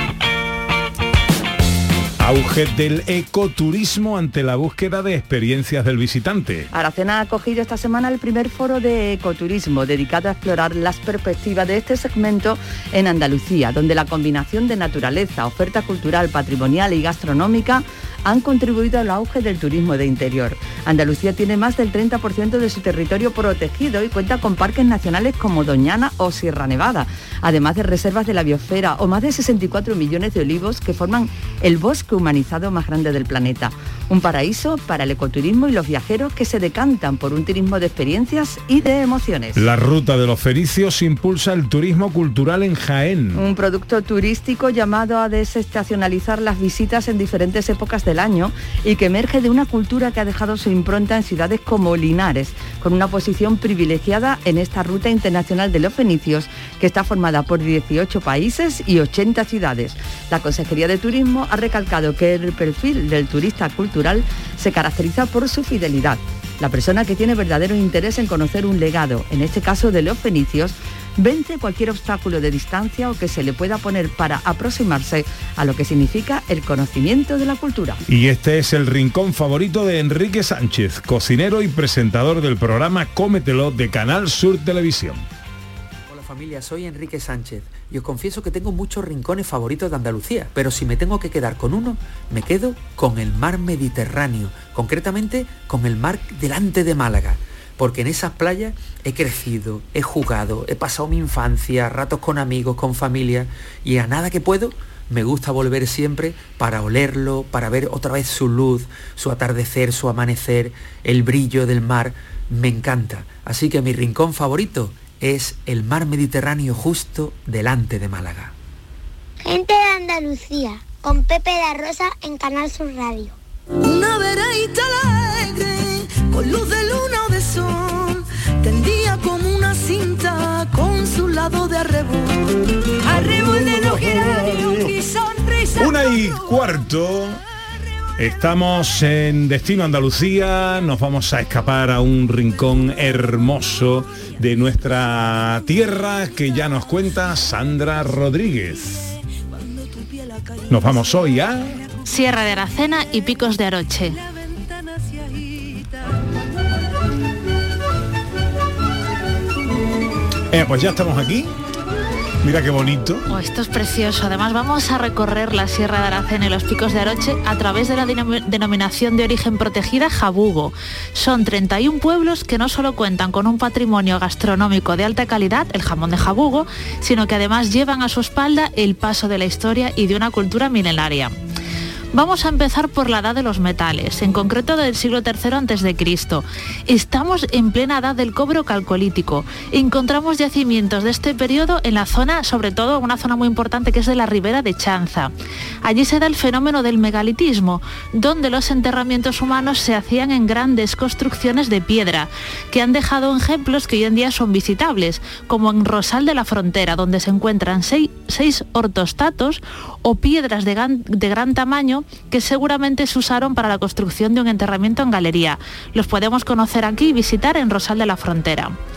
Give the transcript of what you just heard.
Auge del ecoturismo ante la búsqueda de experiencias del visitante. Aracena ha acogido esta semana el primer foro de ecoturismo dedicado a explorar las perspectivas de este segmento en Andalucía, donde la combinación de naturaleza, oferta cultural, patrimonial y gastronómica han contribuido al auge del turismo de interior. Andalucía tiene más del 30% de su territorio protegido y cuenta con parques nacionales como Doñana o Sierra Nevada, además de reservas de la biosfera o más de 64 millones de olivos que forman el bosque humanizado más grande del planeta. Un paraíso para el ecoturismo y los viajeros que se decantan por un turismo de experiencias y de emociones. La ruta de los fericios impulsa el turismo cultural en Jaén. Un producto turístico llamado a desestacionalizar las visitas en diferentes épocas del año y que emerge de una cultura que ha dejado su impronta en ciudades como Linares, con una posición privilegiada en esta ruta internacional de los fenicios que está formada por 18 países y 80 ciudades. La Consejería de Turismo ha recalcado que el perfil del turista cultural se caracteriza por su fidelidad. La persona que tiene verdadero interés en conocer un legado, en este caso de los fenicios, vence cualquier obstáculo de distancia o que se le pueda poner para aproximarse a lo que significa el conocimiento de la cultura. Y este es el rincón favorito de Enrique Sánchez, cocinero y presentador del programa Cómetelo de Canal Sur Televisión. Hola familia, soy Enrique Sánchez y os confieso que tengo muchos rincones favoritos de Andalucía, pero si me tengo que quedar con uno, me quedo con el mar Mediterráneo, concretamente con el mar delante de Málaga porque en esas playas he crecido, he jugado, he pasado mi infancia, ratos con amigos, con familia, y a nada que puedo, me gusta volver siempre para olerlo, para ver otra vez su luz, su atardecer, su amanecer, el brillo del mar, me encanta. Así que mi rincón favorito es el mar Mediterráneo justo delante de Málaga. Gente de Andalucía, con Pepe da Rosa en Canal Sur Radio. Una veraita alegre con luz de luna o de sol, tendía como una cinta con su lado de arrebol. Arrebol de los geranios y sonrisa. Una y cuarto. Estamos en Destino Andalucía, nos vamos a escapar a un rincón hermoso de nuestra tierra que ya nos cuenta Sandra Rodríguez. Nos vamos hoy a... Sierra de Aracena y Picos de Aroche. Eh, pues ya estamos aquí. Mira qué bonito. Oh, esto es precioso. Además vamos a recorrer la Sierra de Aracena y los Picos de Aroche a través de la denom- denominación de origen protegida Jabugo. Son 31 pueblos que no solo cuentan con un patrimonio gastronómico de alta calidad, el jamón de Jabugo, sino que además llevan a su espalda el paso de la historia y de una cultura milenaria. Vamos a empezar por la edad de los metales, en concreto del siglo III Cristo. Estamos en plena edad del cobre calcolítico. Encontramos yacimientos de este periodo en la zona, sobre todo una zona muy importante que es de la ribera de Chanza. Allí se da el fenómeno del megalitismo, donde los enterramientos humanos se hacían en grandes construcciones de piedra, que han dejado ejemplos que hoy en día son visitables, como en Rosal de la Frontera, donde se encuentran seis, seis ortostatos o piedras de gran, de gran tamaño que seguramente se usaron para la construcción de un enterramiento en galería. Los podemos conocer aquí y visitar en Rosal de la Frontera.